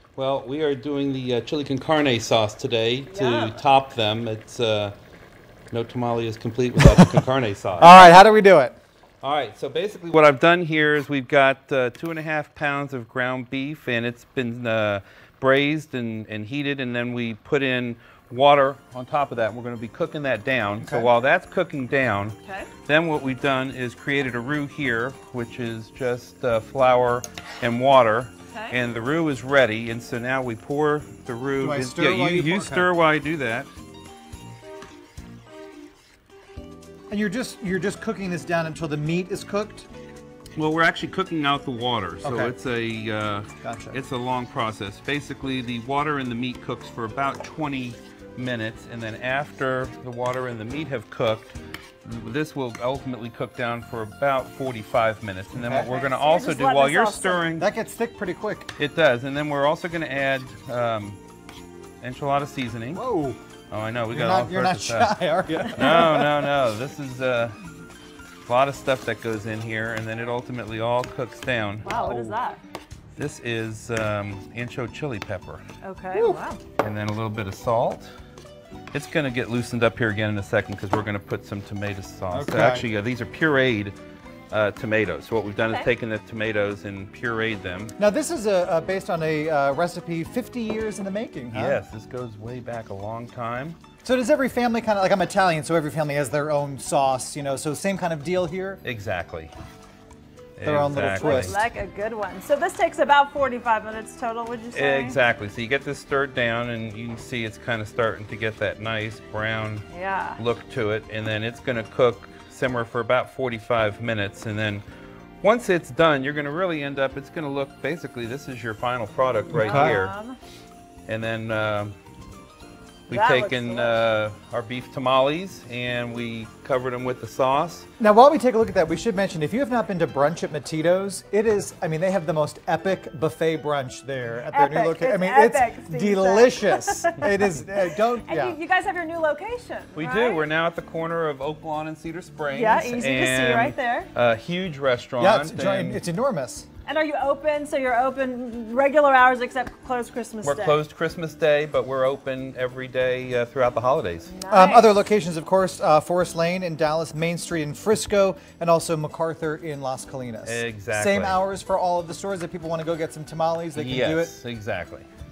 Well, we are doing the uh, chili con carne sauce today to Yeah. top them. It's uh, no tamale is complete without the con carne sauce. All right, how do we do it? All right, so basically what I've done here is we've got uh, two and a half pounds of ground beef and it's been uh, braised and, and heated and then we put in water on top of that. and We're going to be cooking that down. Okay. So while that's cooking down, Okay. then what we've done is created a roux here, which is just uh, flour and water. Okay. And the roux is ready, and so now we pour the roux. Do I in- stir yeah, while you, you you pour? stir while I do that. And you're just you're just cooking this down until the meat is cooked. Well, we're actually cooking out the water, so Okay. it's a uh, Gotcha. it's a long process. Basically, the water and the meat cooks for about 20 minutes, and then after the water and the meat have cooked, this will ultimately cook down for about 45 minutes. And then what we're going to So also do while you're stirring, That gets thick pretty quick. it does, and then we're also going to add um, enchilada seasoning. Whoa, Oh, I know we you're got all not you're not sorts of stuff. shy, are you? no, no, no. This is uh, a lot of stuff that goes in here, and then it ultimately all cooks down. Wow, what is that? This is um, ancho chili pepper, Okay, wow. and then a little bit of salt. It's going to get loosened up here again in a second because we're going to put some tomato sauce. Okay. Actually, uh, these are pureed uh, tomatoes. So what we've done Okay. is taken the tomatoes and pureed them. Now this is a, uh based on a uh, recipe 50 years in the making. Huh? Yes, this goes way back a long time. So does every family kind of like I'm Italian, so every family has their own sauce, you know? So same kind of deal here. Exactly. Their own little Exactly. twist. Like a good one. So this takes about 45 minutes total, would you say? Exactly. So you get this stirred down, and you can see it's kind of starting to get that nice brown Yeah. look to it, and then it's going to cook, simmer for about 45 minutes, and then once it's done, you're going to really end up. It's going to look basically. This is your final product right Okay. here, and then uh, we've That taken uh, our beef tamales and we covered them with the sauce. Now, while we take a look at that, we should mention if you have not been to brunch at Mattito's, it is, I mean, they have the most epic buffet brunch there at their new location. I mean, epic, it's Steve delicious. it is, uh, don't, and yeah. you, you guys have your new location. We right? do. We're now at the corner of Oak Lawn and Cedar Springs. Yeah, easy to see right there. A huge restaurant. yeah, it's, and- it's enormous. And are you open? So you're open regular hours except closed Christmas We're Day. closed Christmas Day, but we're open every day uh, throughout the holidays. Um, other locations, of course, uh, Forest Lane in Dallas, Main Street in Frisco, and also MacArthur in Las Colinas. Exactly. Same hours for all of the stores. If people want to go get some tamales, they can do it. yes, exactly.